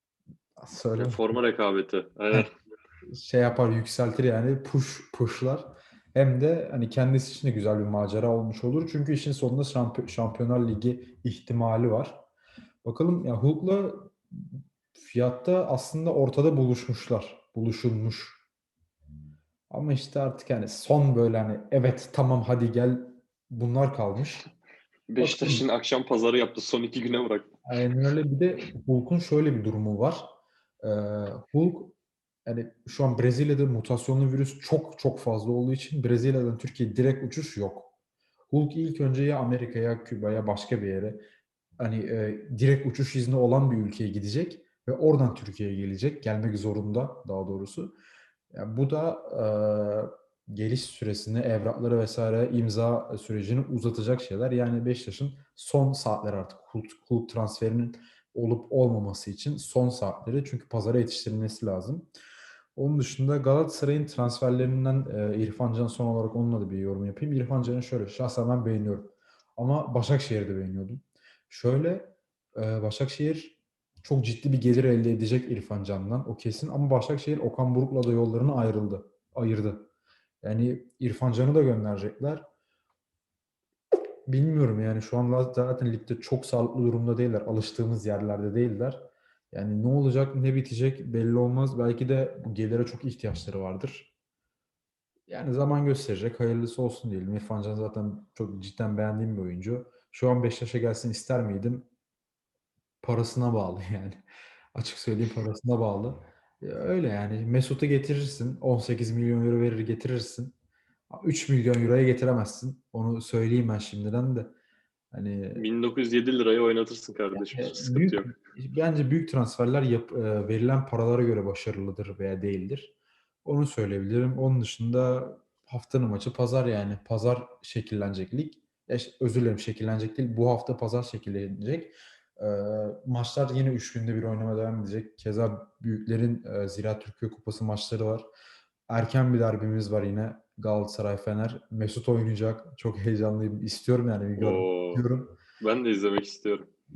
Söyle. Forma rekabeti. Evet. şey yapar, yükseltir yani push pushlar. Hem de hani kendisi için de güzel bir macera olmuş olur. Çünkü işin sonunda şamp Şampiyonlar Ligi ihtimali var. Bakalım ya Hulk'la fiyatta aslında ortada buluşmuşlar. Buluşulmuş. Ama işte artık yani son böyle hani evet tamam hadi gel bunlar kalmış. Beşiktaş'ın akşam pazarı yaptı. Son iki güne bırak. Aynen öyle. Bir de Hulk'un şöyle bir durumu var. Hulk yani şu an Brezilya'da mutasyonlu virüs çok çok fazla olduğu için Brezilya'dan Türkiye direkt uçuş yok. Hulk ilk önce ya Amerika'ya, Küba'ya başka bir yere hani e, direkt uçuş izni olan bir ülkeye gidecek ve oradan Türkiye'ye gelecek. Gelmek zorunda daha doğrusu. Yani bu da e, geliş süresini, evrakları vesaire imza sürecini uzatacak şeyler. Yani Beşiktaş'ın son saatler artık Hulk, Hulk transferinin olup olmaması için son saatleri. Çünkü pazara yetiştirilmesi lazım. Onun dışında Galatasaray'ın transferlerinden e, İrfan Can son olarak onunla da bir yorum yapayım. İrfan Can'ı şöyle şahsen ben beğeniyorum. Ama Başakşehir'de beğeniyordum. Şöyle e, Başakşehir çok ciddi bir gelir elde edecek İrfan Can'dan o kesin ama Başakşehir Okan Buruk'la da yollarını ayrıldı. Ayırdı. Yani İrfan Can'ı da gönderecekler. Bilmiyorum yani şu an zaten ligde çok sağlıklı durumda değiller. Alıştığımız yerlerde değiller. Yani ne olacak ne bitecek belli olmaz. Belki de bu gelire çok ihtiyaçları vardır. Yani zaman gösterecek. Hayırlısı olsun diyelim. İrfan Can zaten çok cidden beğendiğim bir oyuncu. Şu an Beşiktaş'a gelsin ister miydim? Parasına bağlı yani. Açık söyleyeyim parasına bağlı. Öyle yani. Mesut'u getirirsin. 18 milyon euro verir getirirsin. 3 milyon euroya getiremezsin. Onu söyleyeyim ben şimdiden de. Hani 1907 liraya oynatırsın kardeşim. yani Sıkıntı büyük, yok. bence büyük transferler yap, e, verilen paralara göre başarılıdır veya değildir. Onu söyleyebilirim. Onun dışında haftanın maçı pazar yani. Pazar şekillenecek lig. E, özür dilerim şekillenecek değil. Bu hafta pazar şekillenecek. E, maçlar yine 3 günde bir oynama devam edecek. Keza büyüklerin e, Ziraat Türkiye Kupası maçları var. Erken bir derbimiz var yine. Galatasaray Fener. Mesut oynayacak. Çok heyecanlıyım. İstiyorum yani bir istiyorum. ben de izlemek istiyorum.